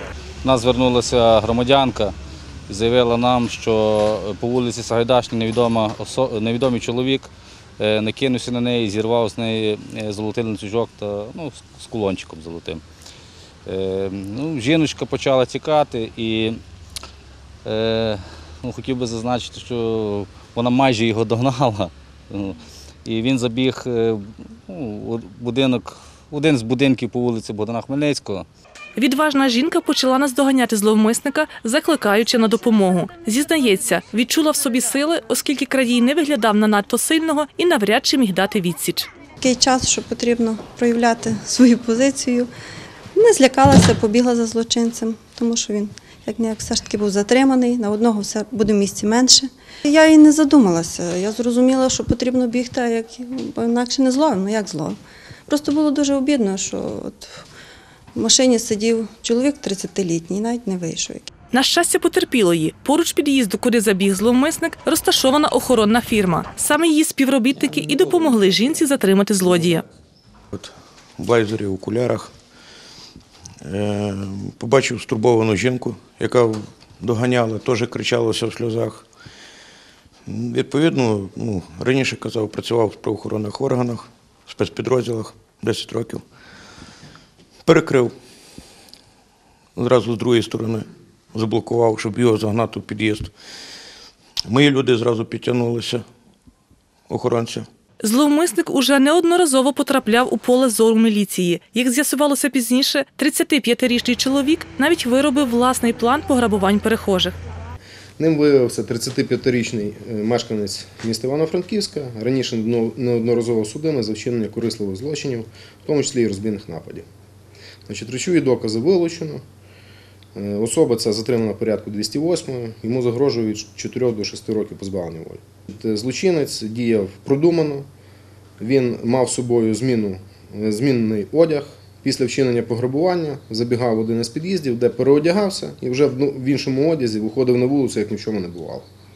Нас звернулася громадянка заявила нам, що по вулиці Сагайдачній невідома невідомий чоловік е, накинувся на неї, зірвав з неї е, золотий ланцюжок та ну, з кулончиком золотим. Е, Ну, жіночка почала тікати і е, ну, хотів би зазначити, що вона майже його догнала. Ну, І він забіг е, ну, у будинок, один з будинків по вулиці Богдана Хмельницького. Відважна жінка почала наздоганяти зловмисника, закликаючи на допомогу. Зізнається, відчула в собі сили, оскільки крадій не виглядав на надто сильного і навряд чи міг дати відсіч. Такий час, що потрібно проявляти свою позицію. Не злякалася, побігла за злочинцем, тому що він як ніяк все ж таки був затриманий, на одного все буде в місці менше. Я і не задумалася. Я зрозуміла, що потрібно бігти, а як бо інакше не зловим. Ну як зловим? Просто було дуже обідно, що от в машині сидів чоловік 30-літній, навіть не вийшов. На щастя потерпілої, поруч під'їзду, куди забіг зловмисник, розташована охоронна фірма. Саме її співробітники і допомогли жінці затримати злодія. От, в блайзері, в окулярах. Е, побачив стурбовану жінку, яка доганяла, теж кричала вся в сльозах. Відповідно, ну, раніше казав, працював в правоохоронних органах, в спецпідрозділах 10 років. Перекрив. Зразу з другої сторони заблокував, щоб його загнати в під'їзд. Мої люди зразу підтягнулися, охоронці. Зловмисник уже неодноразово потрапляв у поле зору міліції. Як з'ясувалося пізніше, 35-річний чоловік навіть виробив власний план пограбувань перехожих. Ним виявився 35-річний е, мешканець міста Івано-Франківська, раніше неодноразово судимий за вчинення корисливих злочинів, в тому числі і розбійних нападів. Значить, речові докази вилучено. Е, Особа ця затримана в порядку 208, йому загрожує від 4 до 6 років позбавлення волі. Е, Злочинець діяв продумано, він мав з собою зміну, е, змінний одяг. Після вчинення пограбування забігав один із під'їздів, де переодягався і вже в ну, іншому одязі виходив на вулицю, як ні в чому не бувало.